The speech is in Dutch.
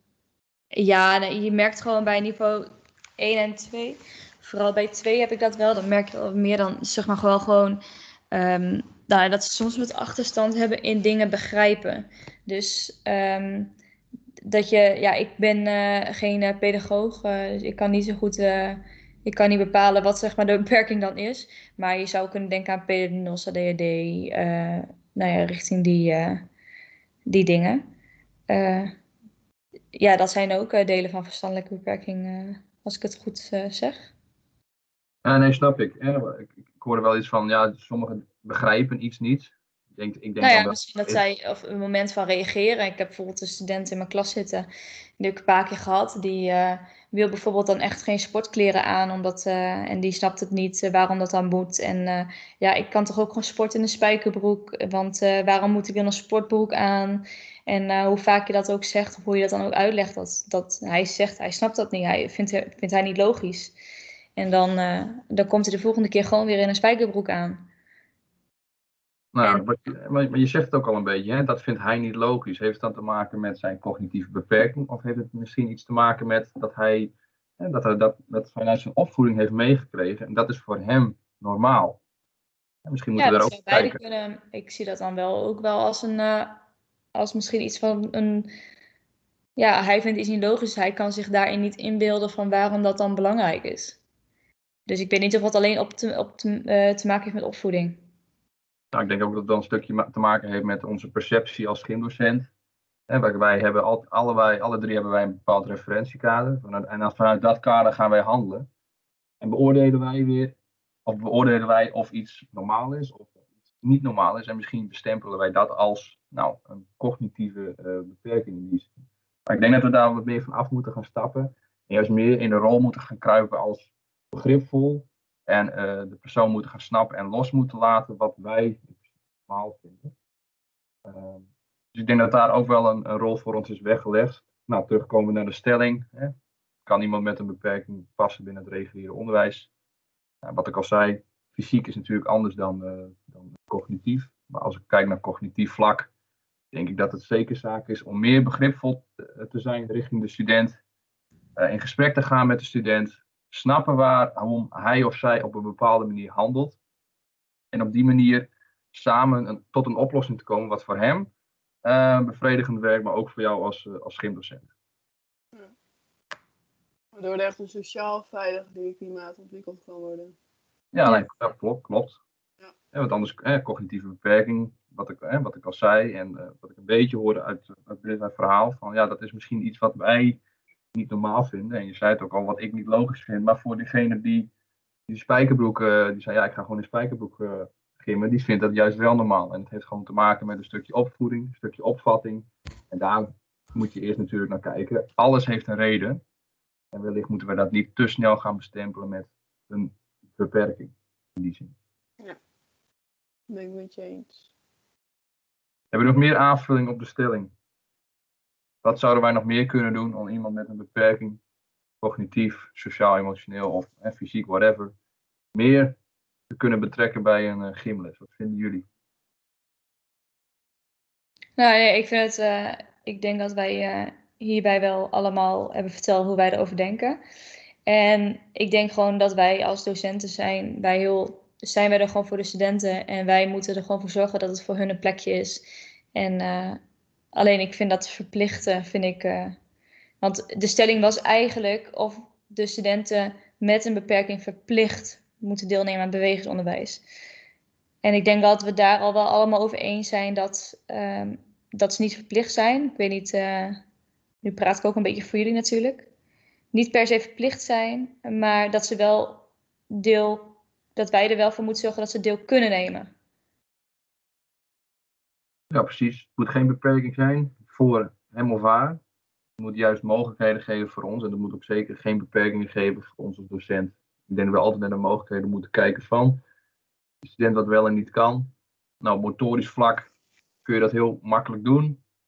ja, je merkt gewoon bij niveau 1 en 2. Vooral bij 2 heb ik dat wel. Dan merk je meer dan, zeg maar, gewoon, gewoon um, nou, dat ze soms wat achterstand hebben in dingen begrijpen. Dus um, dat je, ja, ik ben uh, geen uh, pedagoog, uh, dus ik kan niet zo goed, ik kan niet bepalen wat zeg maar de beperking dan is. Maar je zou kunnen denken aan PDNOS, ADHD, nou ja, richting die, die dingen. ja, dat zijn ook delen van verstandelijke beperking, als ik het goed zeg. Ja, nee, snap ik. ik. Ik hoorde wel iets van, ja, sommigen begrijpen iets niet denk, ik denk nou ja, misschien dat zij of een moment van reageren. Ik heb bijvoorbeeld een student in mijn klas zitten, die heb ik een paar keer gehad. Die uh, wil bijvoorbeeld dan echt geen sportkleren aan, omdat, uh, en die snapt het niet uh, waarom dat dan moet. En ja, ik kan toch ook gewoon sporten in een spijkerbroek, want waarom moet ik dan een sportbroek aan? En hoe vaak je dat ook zegt, of hoe je dat dan ook uitlegt, dat, dat hij zegt, hij snapt dat niet, hij vindt, vindt hij niet logisch. En dan, dan komt hij de volgende keer gewoon weer in een spijkerbroek aan. Nou, maar, maar, je zegt het ook al een beetje, hè? dat vindt hij niet logisch. Heeft het dan te maken met zijn cognitieve beperking? Of heeft het misschien iets te maken met dat hij, hè, dat, hij dat, dat vanuit zijn opvoeding heeft meegekregen en dat is voor hem normaal? misschien moeten ja, we daar ook kijken. Kunnen, ik zie dat dan wel ook wel als een, uh, als misschien iets van een, ja, hij vindt iets niet logisch. Hij kan zich daarin niet inbeelden van waarom dat dan belangrijk is. Dus ik weet niet of het alleen op te, op te, uh, te maken heeft met opvoeding. Nou, ik denk ook dat dat een stukje te maken heeft met onze perceptie als gymdocent. En wij hebben al, allebei, alle drie hebben wij een bepaald referentiekader. En vanuit dat kader gaan wij handelen. En beoordelen wij weer of beoordelen wij of iets normaal is of iets niet normaal is. En misschien bestempelen wij dat als nou, een cognitieve uh, beperking. Maar ik denk dat we daar wat meer van af moeten gaan stappen. En juist meer in de rol moeten gaan kruipen als begripvol. En uh, de persoon moeten gaan snappen en los moeten laten wat wij normaal vinden. Uh, dus ik denk dat daar ook wel een, rol voor ons is weggelegd. Nou, terugkomen naar de stelling. Hè. Kan iemand met een beperking passen binnen het reguliere onderwijs? Nou, wat ik al zei, fysiek is natuurlijk anders dan, uh, dan cognitief. Maar als ik kijk naar cognitief vlak, denk ik dat het zeker zaak is om meer begripvol te zijn richting de student. Uh, in gesprek te gaan met de student. Snappen waarom hij of zij op een bepaalde manier handelt. En op die manier samen een, tot een oplossing te komen wat voor hem uh, bevredigend werkt, maar ook voor jou als, uh, als schimdocent. Ja. Waardoor er echt een sociaal veilig leerklimaat ontwikkeld kan worden. Ja, nee, dat klopt. klopt. Ja. Ja, want anders, eh, cognitieve beperking, wat ik, eh, wat ik al zei en uh, wat ik een beetje hoorde uit, uit dit verhaal, van ja, dat is misschien iets wat wij niet normaal vinden. En je zei het ook al, wat ik niet logisch vind, maar voor diegene die die spijkerbroek, uh, die zei ja, ik ga gewoon in spijkerbroek gimmen, die vindt dat juist wel normaal. En het heeft gewoon te maken met een stukje opvoeding, een stukje opvatting. En daar moet je eerst natuurlijk naar kijken. Alles heeft een reden. En wellicht moeten we dat niet te snel gaan bestempelen met een beperking in die zin. Ja, ben ik met je eens. Hebben we nog meer aanvulling op de stelling? Wat zouden wij nog meer kunnen doen om iemand met een beperking, cognitief, sociaal, emotioneel of eh, fysiek, whatever, meer te kunnen betrekken bij een uh, gymles? Wat vinden jullie? Nou, nee, ik vind het. Uh, ik denk dat wij uh, hierbij wel allemaal hebben verteld hoe wij erover denken. En ik denk gewoon dat wij als docenten zijn, wij heel zijn wij er gewoon voor de studenten en wij moeten er gewoon voor zorgen dat het voor hun een plekje is. En alleen ik vind dat verplichten, vind ik. Uh, want de stelling was eigenlijk of de studenten met een beperking verplicht moeten deelnemen aan bewegingsonderwijs. En ik denk dat we daar al wel allemaal over eens zijn dat, uh, dat ze niet verplicht zijn. Ik weet niet, uh, nu praat ik ook een beetje voor jullie natuurlijk. Niet per se verplicht zijn, maar dat ze wel deel dat wij er wel voor moeten zorgen dat ze deel kunnen nemen. Ja, precies. Het moet geen beperking zijn voor hem of haar. Het moet juist mogelijkheden geven voor ons. En er moet ook zeker geen beperkingen geven voor ons als docent. Ik denk dat we altijd naar de mogelijkheden moeten kijken van de student wat wel en niet kan. Nou, motorisch vlak kun je dat heel makkelijk doen.